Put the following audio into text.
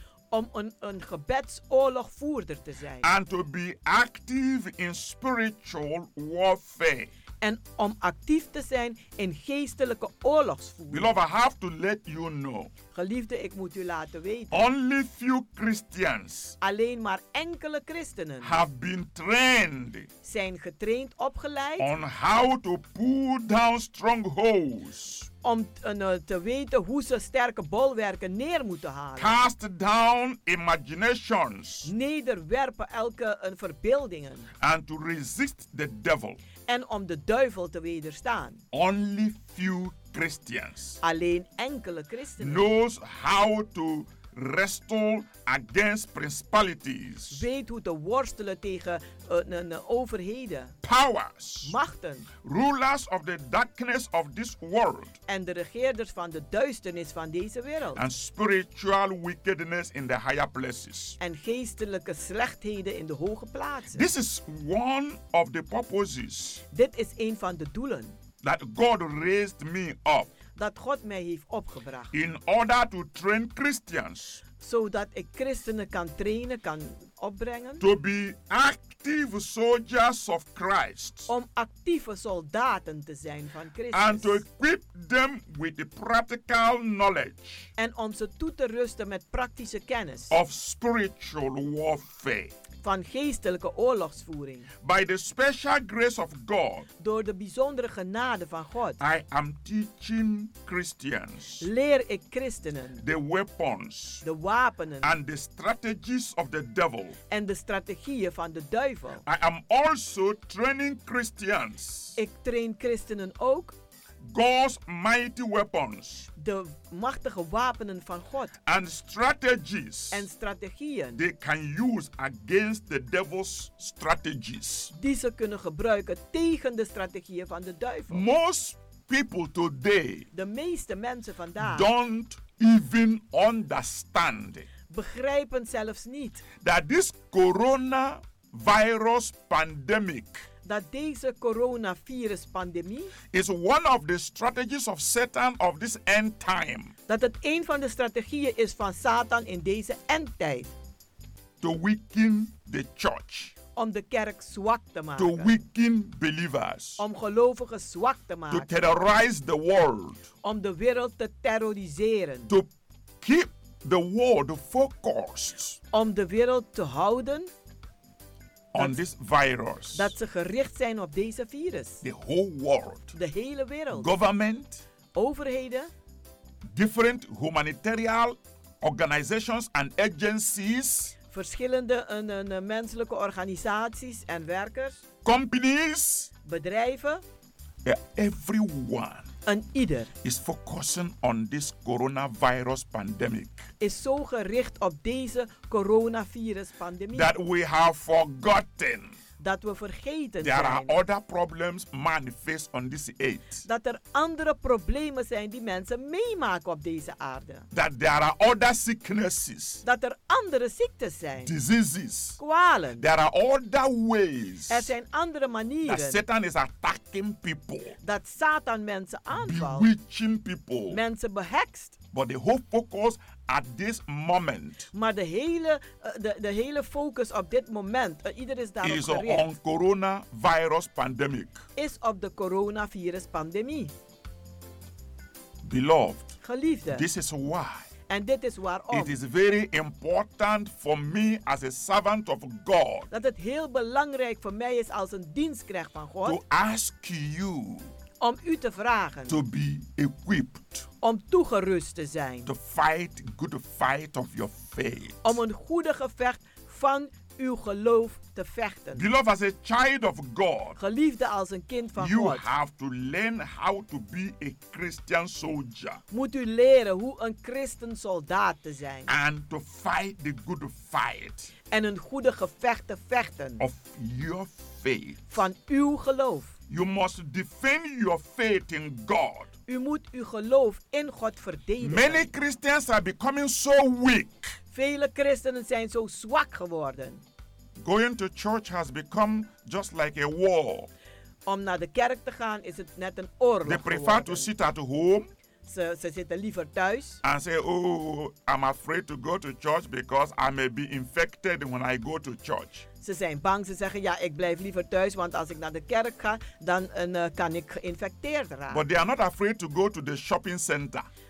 Om een, een gebedsoorlogvoerder te zijn. and to be active in spiritual warfare. En om actief te zijn in geestelijke oorlogsvoering. Beloved, I have to let you know Geliefde, ik moet u laten weten. only few Christians Alleen maar enkele christenen have been trained zijn getraind, opgeleid on how to pull down strongholds, om t- een, eh, te weten hoe ze sterke bolwerken neer moeten halen. cast down imaginations, Nederwerpen elke eh, verbeeldingen and to resist the devil. en om de duivel te wederstaan. Only few Christians Alleen enkele christenen knows how to wrestle against principalities, Weet hoe te worstelen tegen eh, eh, eh, overheden, powers, machten rulers of the darkness of this world, en de regeerders van de duisternis van deze wereld. and spiritual wickedness in the higher places. En geestelijke slechtheden in de hoge plaatsen. This is one of the purposes Dit is een van de doelen that God raised me up dat God mij heeft opgebracht. in order to train Christians Zodat ik christenen kan trainen, kan opbrengen. to be active soldiers of Christ Om actieve soldaten te zijn van and to Christus. equip them with the practical knowledge En om ze toe te rusten met praktische kennis of spiritual warfare van geestelijke oorlogsvoering. by the special grace of God. Door de bijzondere genade van God I am teaching Christians leer ik christenen the weapons de wapenen and the strategies of the devil. en de strategieën van de duivel. I am also training Christians Ik train christenen ook God's mighty weapons de machtige wapenen van God and strategies en strategieën they can use against the devil's strategies. die ze kunnen gebruiken tegen de strategieën van de duivel. Most people today De meeste mensen vandaag don't even understand begrijpen zelfs niet that this coronavirus pandemic dat deze coronavirus-pandemie is one of the strategies of Satan of this end time dat het een van de strategieën is van Satan in deze endtijd to weaken the church, om de kerk zwak te to maken, weaken believers, om gelovigen zwak te to maken, terrorize the world, om de wereld te terroriseren, to keep the world focused om de wereld te houden on Dat- this virus. dat ze gericht zijn op deze virus. the whole world, De hele wereld, government, overheden, different humanitarian organizations and agencies, verschillende eh, eh, eh, menselijke organisaties en werkers, companies, bedrijven, eh, everyone en ieder is focusing on this coronavirus pandemic is zo gericht op deze coronavirus-pandemie that we have forgotten. dat we vergeten There are zijn other problems man face on this earth. dat er andere problemen zijn die mensen meemaken op deze aarde. That there are other sicknesses, Dat er andere ziektes zijn, diseases. kwalen. There are other ways Er zijn andere that manieren Satan is attacking people, dat Satan mensen aanvalt, bewitching people. mensen behekst. But the whole focus at this moment Maar de hele, eh, de, de hele focus op dit moment, eh, ieder is daarop is on gericht, coronavirus pandemic. is op de coronavirus-pandemie. Beloved, Geliefde, this is why en dit is waarom. it is very important for me as a servant of God Dat het heel belangrijk voor mij is als een dienstknecht van to God ask you om u te vragen to be equipped om toegerust te zijn. to fight good fight of your faith. om een goede gevecht van uw geloof te vechten. Beloved, as a child of God, Geliefde als een kind van you God, have to learn how to be a Christian soldier moet u leren hoe een christen soldaat te zijn and to fight the good fight en een goede gevecht te vechten of your faith. van uw geloof. You must defend your faith in God. U moet uw geloof in God Many verdedigen. Christians are becoming so weak. Vele christenen zijn zo zwak geworden. Going to church has become just like a war. Om naar de kerk te gaan is het net een They oorlog prefer to geworden. sit at home Ze, ze zitten liever thuis and say, Oh, I'm afraid to go to church because I may be infected when I go to church. Ze zijn bang, ze zeggen ja, ik blijf liever thuis, want als ik naar de kerk ga, dan eh, kan ik geïnfecteerd raken. But they are not afraid to go to the shopping center